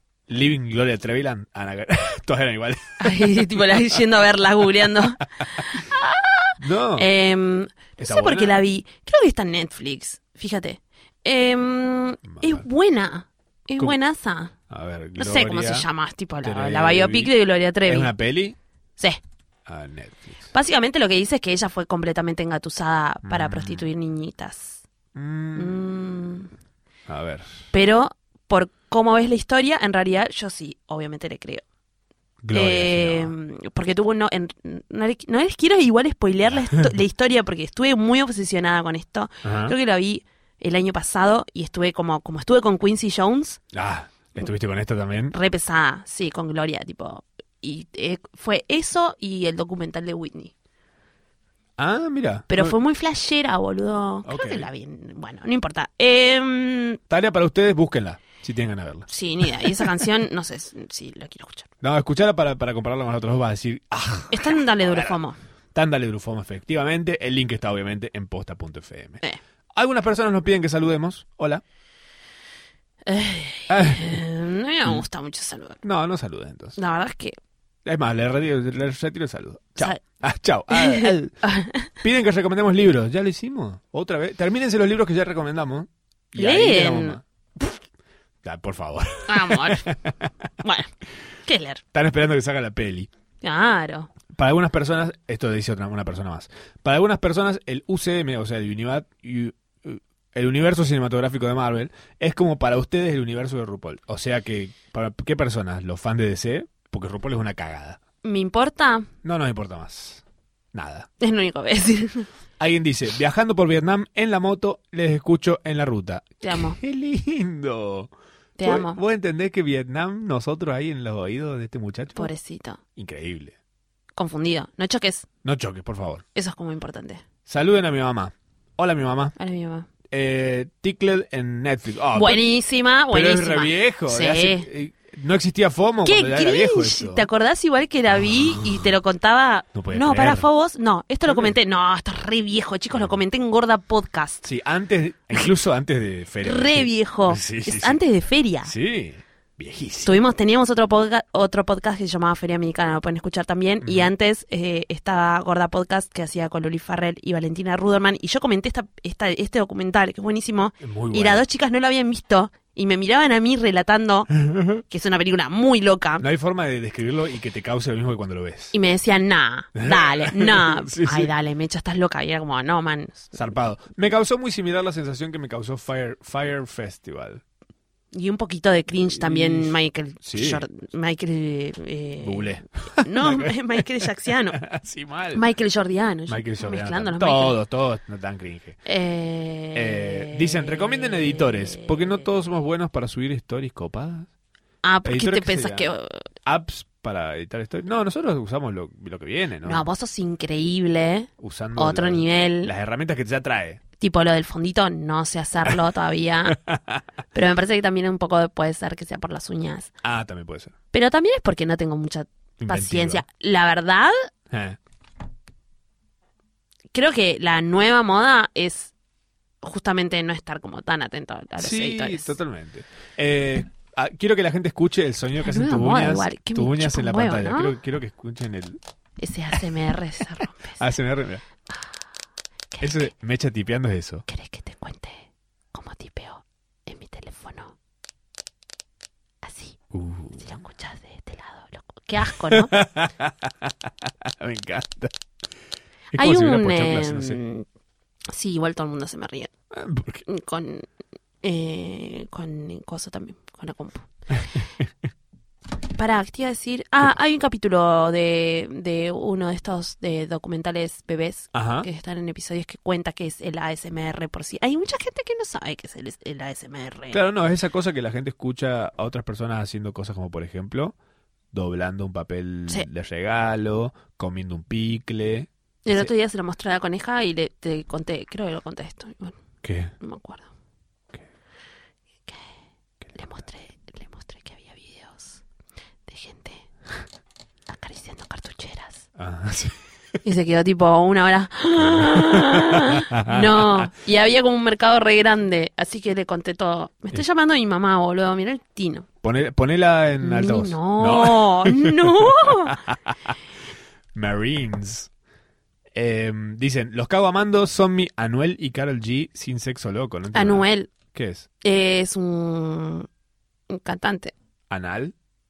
Living Gloria Treviland, Ana- todas eran iguales. Ahí, tipo, la yendo a verla, googleando. No. Em, no ¿Está sé por qué buena? la vi. Creo que está en Netflix, fíjate. Em, es buena. Es ¿Cómo? buenaza. a ver, No Gloria, sé cómo se llama, es tipo la, Trevi. la biopic de Gloria Trevi. ¿Es una peli? Sí. A Netflix. Básicamente lo que dice es que ella fue completamente engatusada para Mm. prostituir niñitas. Mm, Mm. A ver. Pero por cómo ves la historia, en realidad yo sí, obviamente le creo. Gloria. se Eh, llama. porque tuvo no, en- no, le- no les quiero igual spoilear la, histo- la historia porque estuve muy obsesionada con esto. Ajá. Creo que la vi el año pasado y estuve como como estuve con Quincy Jones, Ah, ¿estuviste con esto también? re pesada, sí, con Gloria, tipo y eh, fue eso y el documental de Whitney. Ah, mira. Pero No- fue muy flashera, boludo. Creo Ok. que la vi. en- Bueno, no importa. Em, Tarea para ustedes, búsquenla, si tienen ganas de verla. sí, ni idea. Y esa canción, no sé si la quiero escuchar. No, escucharla para, para compararla con las otras dos, vas a decir, ah, Está en Dale Duro Fomo. tándale Grufoma, efectivamente. El link está obviamente en posta.fm. Eh. Algunas personas nos piden que saludemos. Hola. Ah, Eh, no me gusta mucho saludar. no, no saludes entonces. La verdad es que Es más, le retiro, le retiro el saludo. Chao. Sal- Ah, chao. Ah, ah. Piden que recomendemos libros. ¿Ya lo hicimos? ¿Otra vez? Termínense los libros que ya recomendamos. Y ahí Leen. te la mamá. Ya, por favor. Amor. bueno, ¿qué es leer? Están esperando que salga la peli. Claro. Para algunas personas, esto dice otra una persona más. Para algunas personas, el UCM, o sea, el, Univat- u- u- el universo cinematográfico de Marvel, es como para ustedes el universo de RuPaul. O sea que, ¿para qué personas? ¿Los fans de DC? Porque RuPaul es una cagada. ¿Me importa? No nos importa más. Nada. Es lo único que voy a decir. Alguien dice, viajando por Vietnam en la moto, les escucho en la ruta. Te amo, ¡Qué lindo! te ¿Vos- amo. ¿Vos entendés que Vietnam, nosotros ahí en los oídos de este muchacho? Pobrecito. Increíble. Confundido. No choques. No choques, por favor. Eso es como importante. Saluden a mi mamá. Hola, mi mamá. Ahora mi mamá. eh, Tickled en Netflix. Ah, buenísima, pero- Pero buenísima. es re viejo. Sí. de hace- eh, no existía FOMO Qué cuando ya era viejo cringe. esto. ¿Te acordás igual que la vi y te lo contaba? No podía No, creer. para fue vos. No, esto lo ¿Por qué? comenté. No, esto es re viejo, chicos. Lo comenté en Gorda Podcast. Sí, antes, incluso antes de Feria. Re viejo. Sí, sí, es sí. antes de feria. Sí, viejísimo. Tuvimos, teníamos otro podcast, otro podcast que se llamaba Feria Americana, lo pueden escuchar también. Y Ujú. antes eh, estaba Gorda Podcast que hacía con Luli Farrell y Valentina Ruderman. Y yo comenté esta, esta- este documental, que es buenísimo. Muy bueno. Y las dos chicas no lo habían visto y me miraban a mí relatando que es una película muy loca. No hay forma de describirlo y que te cause lo mismo que cuando lo ves. Y me decían, nah, dale, nah. Sí, Ay, sí. dale, Mecha, estás loca. Y era como, no, man. Zarpado. Me causó muy similar la sensación que me causó Fire, Fire Festival. Y un poquito de cringe también, Y- Michael. sí. Jord- Michael. eh, Google. No, Michael Jackson. Así mal. Michael Jordiano. yo Michael Jordan. Mezclando los Michael. Todos, todos no tan cringe. Eh, Eh, dicen, recomienden editores, porque no todos somos buenos para subir stories copadas. Ah, porque editores te que pensás se que. llaman. apps para editar stories. No, nosotros usamos lo, lo que viene, ¿no? No, vos sos increíble. Usando Otro la- nivel. Las herramientas que ya trae. Tipo lo del fondito, no sé hacerlo todavía. Pero me parece que también un poco puede ser que sea por las uñas. Ah, también puede ser. Pero también es porque no tengo mucha Inventiva. paciencia. La verdad, Eh, creo que la nueva moda es justamente no estar como tan atento a los Sí, editores. totalmente. Eh, ah, quiero que la gente escuche el sonido que hacen nueva tus moda uñas, igual, que Ah, me tus uñas chupa en la un huevo, pantalla. ¿no? Quiero, quiero que escuchen el Ese ASMR se rompe. ASMR. mira. ¿Querés Eso que- de mecha tipeando es eso. ¿Querés que te cuente cómo tipeo en mi teléfono? Así, Uh, si lo escuchas de este lado. lo- Qué asco, ¿no? me encanta. Es Hay como si hubiera un... pochoclas, no eh, sé. Sí, igual todo el mundo se me ríe. Ah, ¿por qué? Con... Eh, con cosa también, con la compu. Pará, ¿qué te iba a decir? Ah, hay un capítulo de, de uno de estos de documentales bebés Ajá. que están en episodios que cuenta que es el ASMR por sí. Hay mucha gente que no sabe qué es el, el ASMR. Claro, no, es esa cosa que la gente escucha a otras personas haciendo cosas como, por ejemplo, doblando un papel Sí. de regalo, comiendo un picle. El Sí. otro día se lo mostré a la coneja y le te conté, creo que lo conté esto, y bueno, ¿Qué? no me acuerdo. ¿Qué? Que le mostré, le mostré que había videos de gente acariciando cartucheras Ah, sí. Y se quedó tipo una hora. No. Y había como un mercado re grande. Así que le conté todo. Me está llamando mi mamá, boludo. Mira el tino. Poné- ponela en altavoz. Mm, No, no. Marines. Eh, dicen, los cago amando son mi Anuel y Carol G sin sexo loco. No entiendo nada. Anuel eh, ¿Qué es? es un, un cantante. ¿Anal?